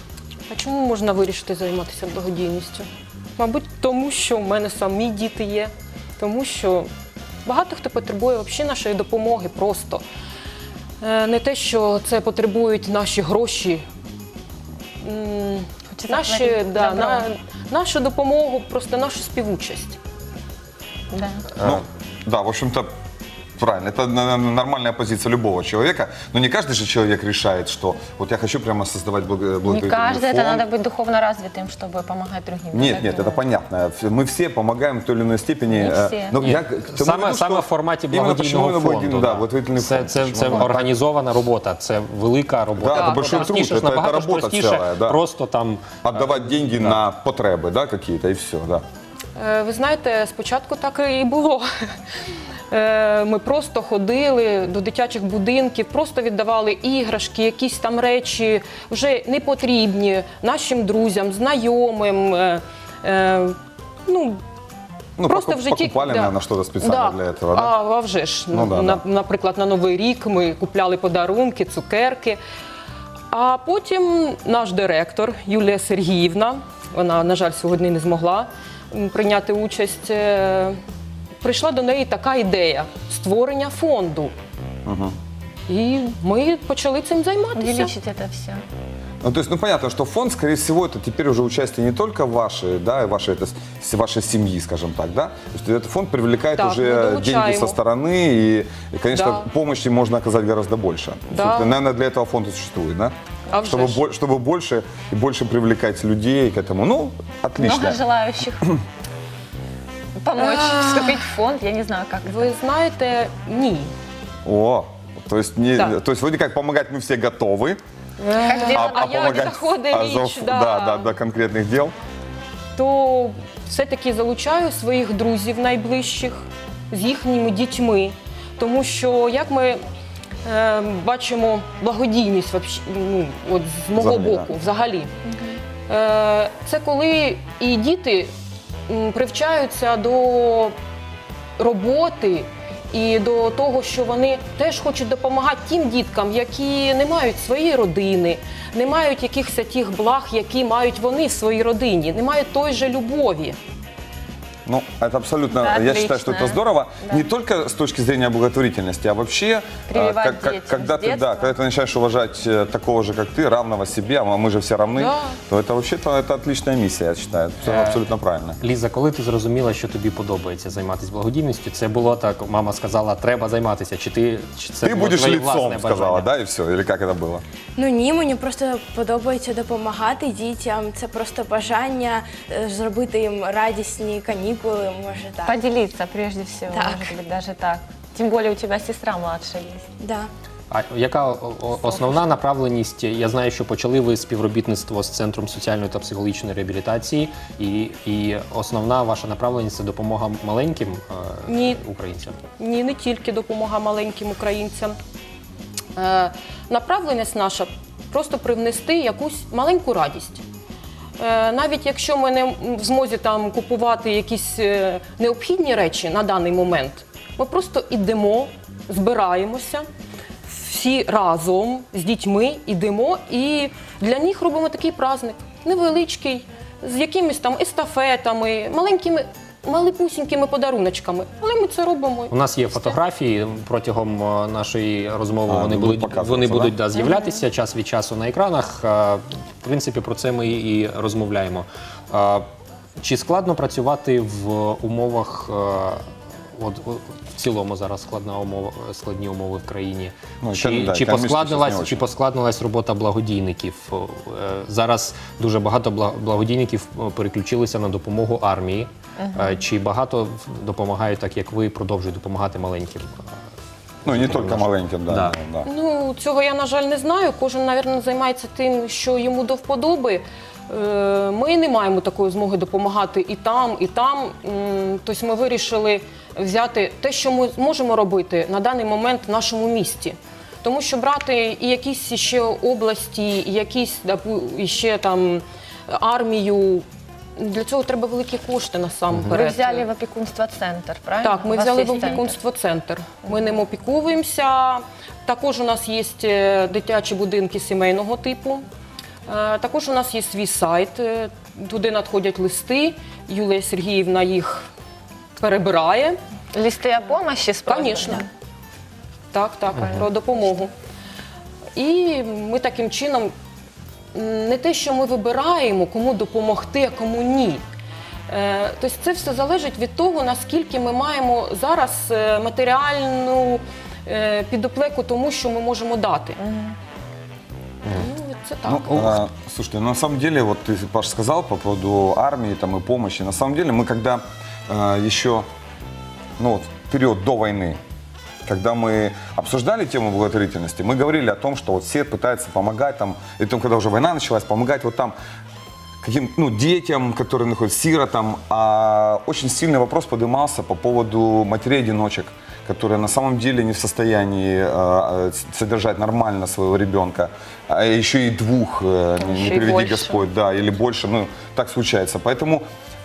А чому можна вирішити займатися благодійністю? Мабуть, тому що в мене самі діти є, тому що багато хто потребує взагалі нашої допомоги просто. Е, Не те, що це потребують наші гроші. Наші, да, на, нашу допомогу, просто нашу співучасть. Да. Ну, да, в общем-то, правильно, это нормальная позиция любого человека. Но не каждый же человек решает, что вот я хочу прямо создавать благотворительный Не каждый, фонд. это надо быть духовно развитым, чтобы помогать другим. Нет, нет, это понятно. Мы все помогаем в той или иной степени. Не э, все. Но я тому Саме, веду, саме в що форматі іменно благодійного почему да, благотворительний Це, фонд. це, Почему? це організована робота, це велика робота. Да, це большой труд, це- набагато ж робота простіше ціла, да. просто там Отдавать е, деньги на потреби, да, какие-то, и все, да. Е, ви знаєте, спочатку так і було. Е, Ми просто ходили до дитячих будинків, просто віддавали іграшки, якісь там речі вже непотрібні нашим друзям, знайомим. е, е, Ну, Ну, Просто в житті покупали, да. наверное, что-то специально Да. для этого, да? А, а вже ж. Ну, да, на, да. Наприклад, на Новий рік ми купляли подарунки, цукерки. А потім наш директор Юлія Сергіївна, вона, на жаль, сьогодні не змогла прийняти участь. прийшла до неї така ідея створення фонду. Угу. И мы почали цим займатися. Увеличить это все. Ну, то есть, ну, понятно, что фонд, скорее всего, это теперь уже участие не только ваше, да, и ваше, это, с- вашей семьи, скажем так, да? То есть этот фонд привлекает Так, уже деньги со стороны, и, и, конечно, Да. помощи можно оказать гораздо больше. Да. Собственно, Наверное, для этого фонд и существует, да? А чтобы, бо- чтобы больше и больше привлекать людей к этому. Ну, отлично. Много желающих. помочь вступить в фонд? Я не знаю, как это. Вы знаете, ні. О, то есть, не, Да. то есть вроде как помогать мы все готовы, Как а, дело а помогать заходи а, річ, зов- да. да, да, до конкретных дел. то все-таки залучаю своїх друзів найближчих з їхніми дітьми. Тому що як ми е, бачимо благодійність вообще, ну, от з мого Взагалі, боку, да. взагалі. Е, це коли і діти привчаються до роботи. І до того, що вони теж хочуть допомагати тим діткам, які не мають своєї родини, не мають якихось тих благ, які мають вони в своїй родині, не мають той же любові. Ну, это абсолютно, Отлично. я считаю, что это здорово. Да. Не только с точки зрения благотворительности, а вообще, как, как, когда, ты, да, когда ты начинаешь уважать э, такого же, как ты, равного себе, а мы же все равны, да. то это вообще-то это отличная миссия, я считаю. Це е, абсолютно правильно. Лиза, коли ти зрозуміла, что тобі подобається займатися благодійністю, це було так, мама сказала, треба займатися, чи ты чи це Ти було лицом, сказала, бажання? да, и все, или как это было? Ну ні, мені просто подобається допомагати дітям. Це просто бажання е, зробити їм радісні канікули може так. Поделиться прежде всего, Так. может быть, даже так. Тем более у тебя сестра младшая есть. Да. А яка о- о- основна направленість? Я знаю, що почали ви співробітництво з центром соціальної та психологічної реабілітації, і, і основна ваша направленість це допомога маленьким е, Ні. українцям. Ні, не тільки допомога маленьким українцям. Е, направленість наша просто привнести якусь маленьку радість. Е, навіть якщо ми не в змозі там купувати якісь е, необхідні речі на даний момент, ми просто йдемо, збираємося всі разом з дітьми йдемо і для них робимо такий праздник невеличкий, з якимись там естафетами, маленькими, малипусінькими подаруночками. Але ми це робимо. У нас є фотографії протягом е, нашої розмови. А, вони будуть будуть показуватися, вони да? будуть да, з'являтися час від часу на екранах. Е, В принципі, про це ми і розмовляємо. Е, Чи складно працювати в умовах? е, От от в цілому зараз складна умова, складні умови в країні. Ну, чи, да, чи, економічно щось не поскладнилась, очень. чи поскладнилась робота благодійників? Е, Зараз дуже багато бла- благодійників е, переключилися на допомогу армії. Е, Чи багато допомагають, так як ви продовжують допомагати маленьким? Ну, не только маленьким, да. Да. ну, да. Ну, цього я, на жаль, не знаю. Кожен, мабуть, займається тим, що йому до вподоби. Е, Ми не маємо такої змоги допомагати і там, і там. Тобто ми вирішили взяти те, що ми зможемо робити на даний момент в нашому місті. Тому що брати і якісь ще області, і якісь ще там армію. Для цього треба великі кошти насамперед. взяли в опекунство центр, правильно? Так, ми У взяли в опікунство центр. Ми ним опікуємося. Також у нас є е, дитячі будинки сімейного типу. Е, Також у нас є свій сайт. е, Туди надходять листи. Юлія Сергіївна їх перебирає. Листы о помощи с просьбой? Звісно. Так, так, про допомогу. І ми таким чином не те, що ми вибираємо, кому допомогти, а кому ні. Тобто це все залежить від того, наскільки ми маємо зараз е, матеріальну е, підоплеку тому, що ми можемо дати. Ну, ну, так. Слушайте, ну, на самом деле, вот ты, Паш, сказал по поводу армии там, и помощи. На самом деле, мы когда э, еще, ну вот, вперед до войны, когда мы обсуждали тему благотворительности, мы говорили о том, что вот все пытаются помогать там, и потом, когда уже война началась, помогать вот там каким ну, детям, которые находятся сиротам. А очень сильный вопрос поднимался по поводу матерей-одиночек, которые на самом деле не в состоянии э, с- содержать нормально своего ребенка, а еще и двух, э, не, не Еще и приведи больше. Господь, да, или больше, ну, так случается. Поэтому